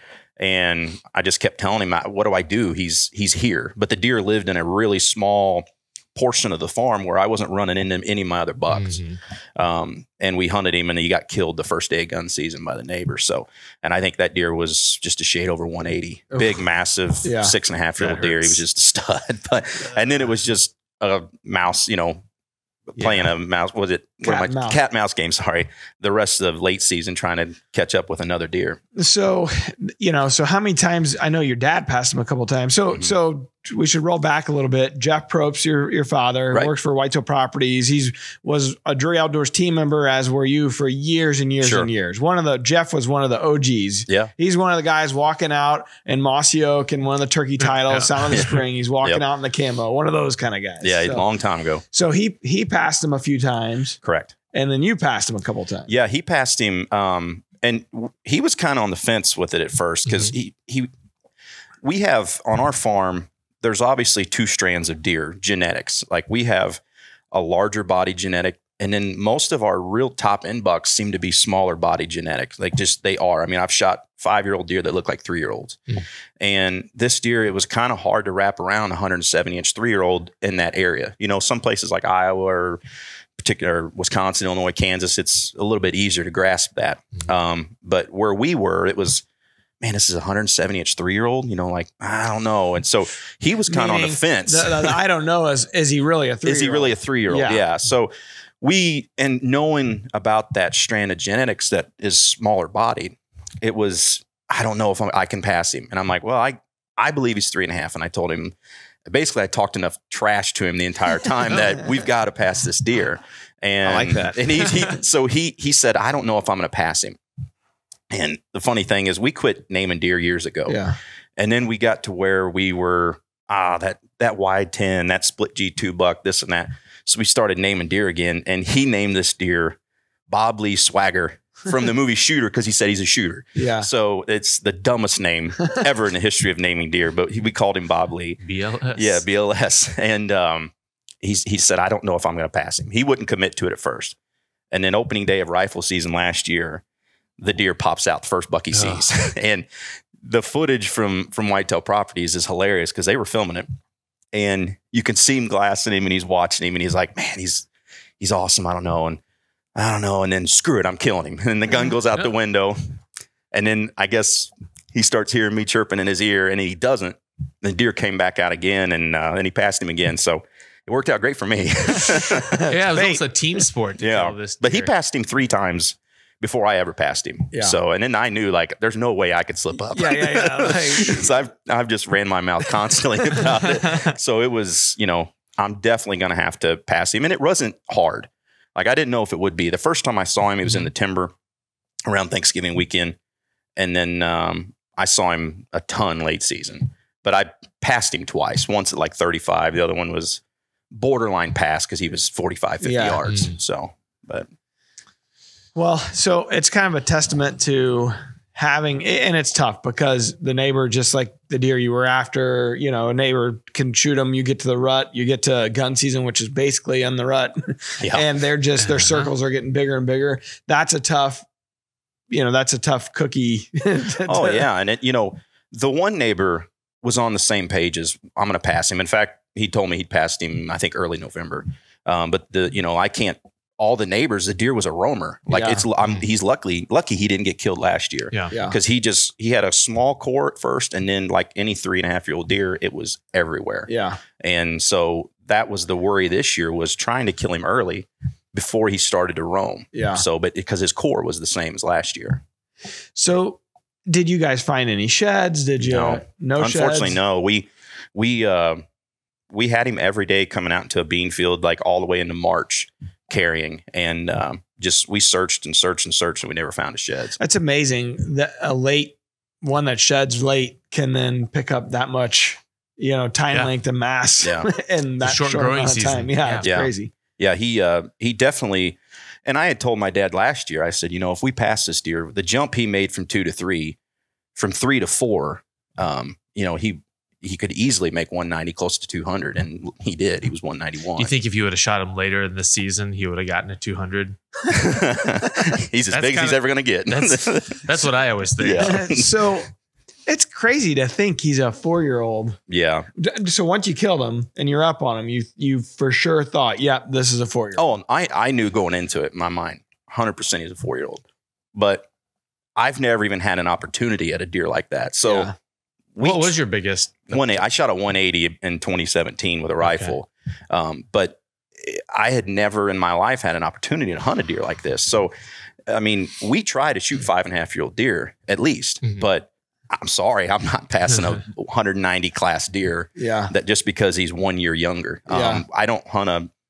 And I just kept telling him, "What do I do? He's he's here." But the deer lived in a really small portion of the farm where I wasn't running into any of my other bucks. Mhm. Um, and we hunted him, and he got killed the first day of gun season by the neighbors. So, and I think that deer was just a shade over 180, Oof. big, massive, Yeah. six and a half year old deer. He was just a stud. But and then it was just a mouse, you know, playing a mouse. Was it what Cat am I- mouse. cat mouse game? Sorry, the rest of late season trying to catch up with another deer. So, you know, so how many times I know your dad passed him a couple times. So, Mhm. so we should roll back a little bit. Jeff Propst, your your father, Right. works for Whitetail Properties. He's was a Drury Outdoors team member, as were you for years and years Sure. and years. One of the Jeff was one of the OGs. Yeah, He's one of the guys walking out in Mossy Oak and one of the turkey titles, Yeah. Sound of the Yeah. Spring. He's walking Yep. out in the camo, one of those kind of guys. yeah, So, a long time ago. so he he passed him a few times, Correct. and then you passed him a couple times. Yeah, he passed him, um, and w- he was kind of on the fence with it at first because he he. We have on our farm. There's obviously two strands of deer genetics. Like we have a larger body genetic, and then most of our real top end bucks seem to be smaller body genetics. Like just they are. I mean, I've shot five year old deer that look like three year olds, Mm. and this deer it was kind of hard to wrap around a 170 inch three year old in that area. You know, some places like Iowa or particular Wisconsin, Illinois, Kansas, it's a little bit easier to grasp that. Um, but where we were, it was, man, this is a 170 inch three year old. You know, like I don't know. And so he was kind of on the fence. The- the- the I don't know. Is is he really a three? is he really a three year old? Yeah. Yeah. So we and knowing about that strand of genetics that is smaller bodied, it was I don't know if I'm, I can pass him. And I'm like, well, I I believe he's three and a half. And I told him, basically, I talked enough trash to him the entire time that we've got to pass this deer. And I like that. And he, he so he he said, I don't know if I'm going to pass him. And the funny thing is, we quit naming deer years ago. Yeah. And then we got to where we were, ah, that that wide 10, that split G2 buck, this and that. So we started naming deer again. And he named this deer Bob Lee Swagger from the movie Shooter because he said he's a shooter. Yeah. So it's the dumbest name ever in the history of naming deer, but he, we called him Bob Lee. BLS. Yeah, BLS. And um, he's, he said, I don't know if I'm going to pass him. He wouldn't commit to it at first. And then opening day of rifle season last year, the deer pops out the first buck he Ugh. sees. and the footage from from Whitetail Properties is hilarious because they were filming it. And you can see him glassing him and he's watching him and he's like, man, he's he's awesome. I don't know. And I don't know. And then screw it, I'm killing him. And the gun goes out the window. And then I guess he starts hearing me chirping in his ear and he doesn't. The deer came back out again and uh, and he passed him again. So it worked out great for me. Yeah, it was almost a team sport. To Yeah, kill this but he passed him three times before I ever passed him. Yeah. So and then I knew like there's no way I could slip up. Yeah, yeah, yeah. Like- so I've I've just ran my mouth constantly about it. So it was, you know, I'm definitely gonna have to pass him. And it wasn't hard. Like I didn't know if it would be. The first time I saw him, he was in the timber around Thanksgiving weekend. And then um, I saw him a ton late season. But I passed him twice. Once at like 35. The other one was borderline pass because he was 45, 50 Yeah. yards. Mm. So but Well, so it's kind of a testament to having, and it's tough because the neighbor, just like the deer you were after, you know, a neighbor can shoot them. You get to the rut, you get to gun season, which is basically in the rut, yeah. and they're just their circles are getting bigger and bigger. That's a tough, you know, that's a tough cookie. to- Oh yeah, and it, you know, the one neighbor was on the same page as I'm going to pass him. In fact, he told me he'd passed him. I think early November. Um, but the you know I can't. All the neighbors, the deer was a roamer. Like Yeah. it's, I'm, he's lucky, lucky he didn't get killed last year yeah. yeah. because he just he had a small core at first, and then like any three and a half year old deer, it was everywhere. Yeah. And so that was the worry this year was trying to kill him early before he started to roam. Yeah. So, but because his core was the same as last year. So, did you guys find any sheds? Did you? No. no Unfortunately, sheds? no. We we uh, we had him every day coming out into a bean field, like all the way into March, carrying, and um, just we searched and searched and searched, and we never found his sheds. That's amazing that a late one that sheds late can then pick up that much, you know, time Yeah. length and mass Yeah. in that short short, growing amount of season. time. Yeah, Yeah. it's Yeah. crazy. Yeah, he uh, he definitely. And I had told my dad last year. I said, you know, if we pass this deer, the jump he made from two to three, from three to four, um, you know, he he could easily make 190 close to 200, and he did. He was 191. Do you think if you would have shot him later in the season, he would have gotten a 200? he's as That's big as he's ever going to get. That's that's what I always think. Yeah. so it's crazy to think he's a four year old. yeah. So once you killed him and you're up on him, you you for sure thought, yeah, this is a four year old. Oh, I I knew going into it in my mind, 100 percent he's a four year old, but I've never even had an opportunity at a deer like that. So Yeah. We what was your biggest? one I shot a 180 in 2017 with a rifle, um, but I had never in my life had an opportunity to hunt a deer like this. So, I mean, we try to shoot five and a half year old deer at least, Mhm. but I'm sorry, I'm not passing a 190 class deer Yeah. that just because he's one year younger. Yeah. Um, I don't hunt a,